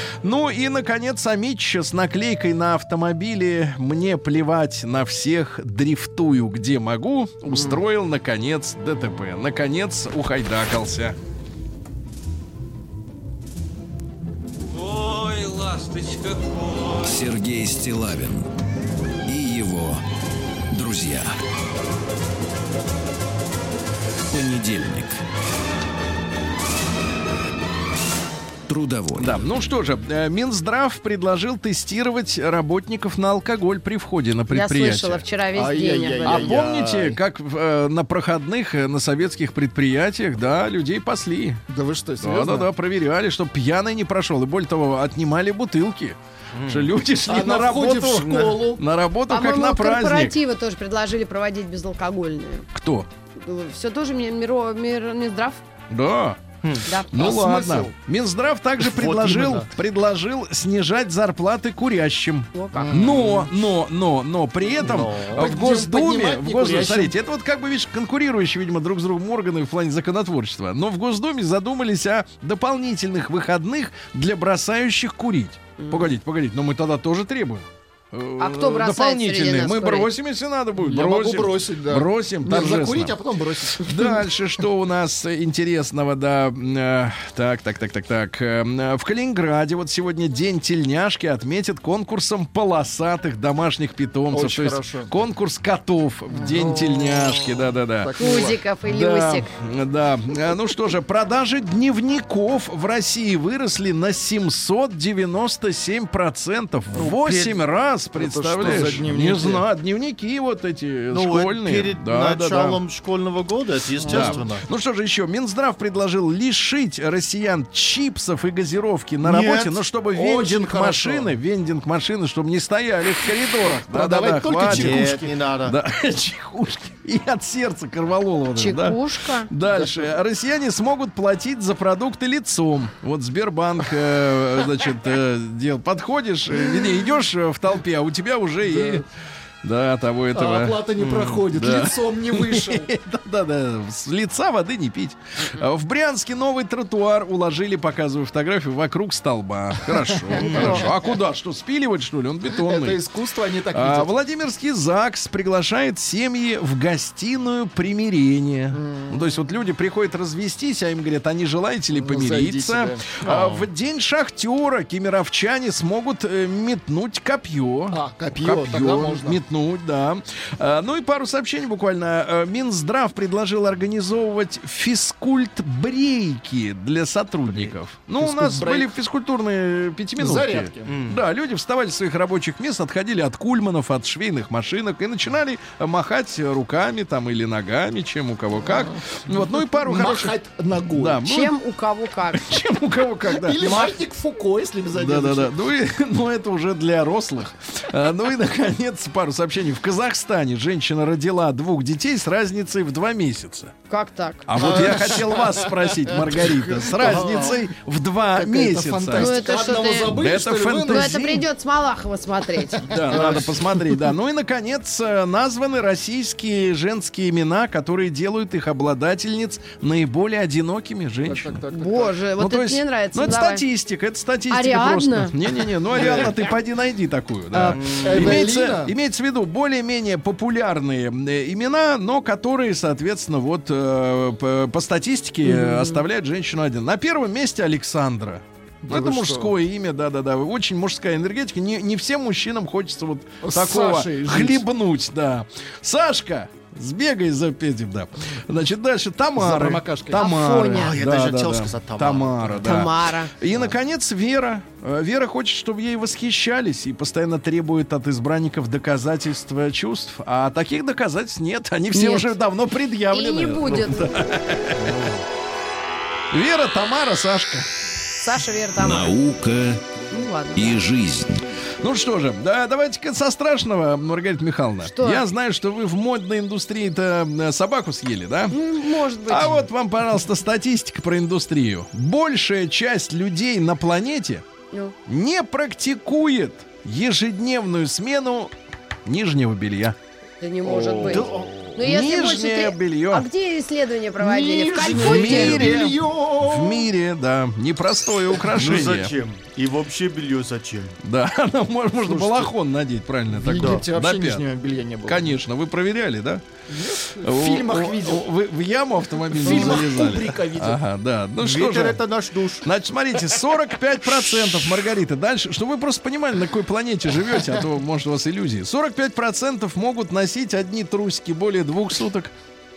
Ну и, наконец, Амич с наклейкой на автомобиле «Мне плевать на всех, дрифтую где могу» устроил, наконец, ДТП. Наконец, ухайдакался. Ой, ласточка, Сергей Стилавин и его друзья. Понедельник. Трудовой. Да, ну что же, э, Минздрав предложил тестировать работников на алкоголь при входе на Я предприятие. слышала вчера весь день. об А помните, как э, на проходных э, на советских предприятиях, да, людей пасли. Да вы что, Да, серьезно? да, да, проверяли, чтобы пьяный не прошел. И более того, отнимали бутылки. Что люди шли А на, на работу, в школу? на, на работу как По-моему, на праздник. корпоративы тоже предложили проводить безалкогольные. Кто? Все тоже мне Миро, Мир- Минздрав. Да. Да. Ну А ладно. смысл? Минздрав также Вот предложил, именно. предложил снижать зарплаты курящим. Но, но, но, но при этом Но. в Госдуме, в Госдуме, смотрите, это вот как бы, видишь, конкурирующие, видимо, друг с другом органы в плане законотворчества. Но в Госдуме задумались о дополнительных выходных для бросающих курить. Погодите, погодите, но мы тогда тоже требуем. Э, А кто бросает Дополнительные. Мы курить? бросим, если надо будет. Я бросим. могу бросить, да. Бросим, Нет, торжественно. закурить, а потом бросить. Дальше что у нас э, интересного, да? э, Так, так, так, так, так. Э, э, В Калининграде вот сегодня день тельняшки отметят конкурсом полосатых домашних питомцев. Очень То есть хорошо. конкурс котов в день тельняшки, да-да-да. Кузиков и Да, Люсик. да. Э, Ну что же, продажи дневников в России выросли на 797%. В 8 раз, представляешь? за дневники? Не знаю, дневники вот эти Ну, вот школьные. перед Да, да, да. началом школьного года, это естественно. Да. Ну что же еще? Minздрав предложил лишить россиян чипсов и газировки на Нет. работе, но чтобы вендинг машины, вендинг машины, чтобы не стояли в коридорах. Продавать Да-да-да, только хватит. Нет, не надо. Да, чекушки. И от сердца Корвалола. вот это, да. Чекушка. Дальше. Россияне смогут платить за продукты лицом. Вот Сбербанк, э, значит, э, дел, подходишь, э, идешь в толпе, а у тебя уже и... Да, того этого. А оплата не проходит, да. лицом не вышел. Да-да-да, с лица воды не пить. А В Брянске новый тротуар уложили, показываю фотографию, вокруг столба. Хорошо, хорошо. А куда? Что, спиливать, что ли? Он Это бетонный. искусство, они так А, видят. Владимирский ЗАГС приглашает семьи в гостиную примирения. Ну, то есть вот люди приходят развестись, а им говорят, а не желаете ли Ну, помириться? А, в день шахтера кемеровчане смогут э, метнуть копье. А, копье, тогда можно. Метнуть, да. А, ну и пару сообщений буквально. А, Минздрав предложил организовывать физкульт-брейки для сотрудников. Ну, у нас были физкультурные пятиминутки. Зарядки. Да, люди вставали с своих рабочих мест, отходили от кульманов, от швейных машинок и начинали э, махать руками там или ногами, чем у кого как. Вот, ну и пару хороших... Махать ногой. Да, ну, Чем у кого как. чем у кого как, да. Или маятник Фуко, если без Да, да, одежды. да. Ну, и, ну, это уже для рослых. А, ну и, наконец, пару сообщений. В Казахстане женщина родила двух детей с разницей в два месяца. Как так? А вот я хотел вас спросить, Маргарита, с разницей в два месяца. Ну, фантастика. это что ты- это. Ну, это придется Малахова смотреть. Да, надо посмотреть, да. Ну и, наконец, э, названы российские женские имена, которые делают их обладательниц наиболее одинокими женщинами. Боже, Ну, вот то это мне нравится. Ну, это статистика, это статистика Ариадна? просто. Не-не-не, ну, Ариадна, ты пойди найди такую. А, имеется в виду более-менее популярные э, имена, но которые, соответственно, вот э, по, статистике э, оставляют женщину один. На первом месте Александра. Да это вы что? мужское имя, да-да-да. Очень мужская энергетика. Не, не всем мужчинам хочется вот С такого Сашей жить. хлебнуть, да. Сашка, сбегай за этим, да. Значит, дальше Тамара. Тамара. Афоня. А, я Да, даже да, хотел да. сказать Тамара. Тамара, да. Тамара. И, наконец, Вера. Э, Вера хочет, чтобы ей восхищались и постоянно требует от избранников доказательства чувств. А таких доказательств нет. Они все Нет. уже давно И предъявлены. не будет. Вера, Тамара, Сашка. Саша Вера Тамара. Наука Ну ладно. и жизнь. Ну что же, да, давайте-ка со страшного, Маргарита Михайловна. Что? Я знаю, что вы в модной индустрии-то э, собаку съели, да? Ну, Может быть. А вот вам, пожалуйста, статистика про индустрию. Большая часть людей на планете Ну. не практикует ежедневную смену нижнего белья. Да не может быть. Да, Ну, если больше Нижнее три- белье. А где исследования проводили? В Нижнее Калькутте? мире. белье. В мире, да, непростое Ну украшение. зачем? И вообще белье зачем? Да, ну, можно, балахон надеть, правильно? В так, Египте да, вообще нижнего белья не было. Конечно, вы проверяли, да? В фильмах видел. Вы в яму автомобильную В фильмах залезали? Кубрика видел. Ага, да. Ну что же. это наш душ. Значит, смотрите, 45% Маргарита. Дальше, чтобы вы просто понимали, на какой планете живете, а то, может, у вас иллюзии. 45% могут носить одни трусики более двух суток.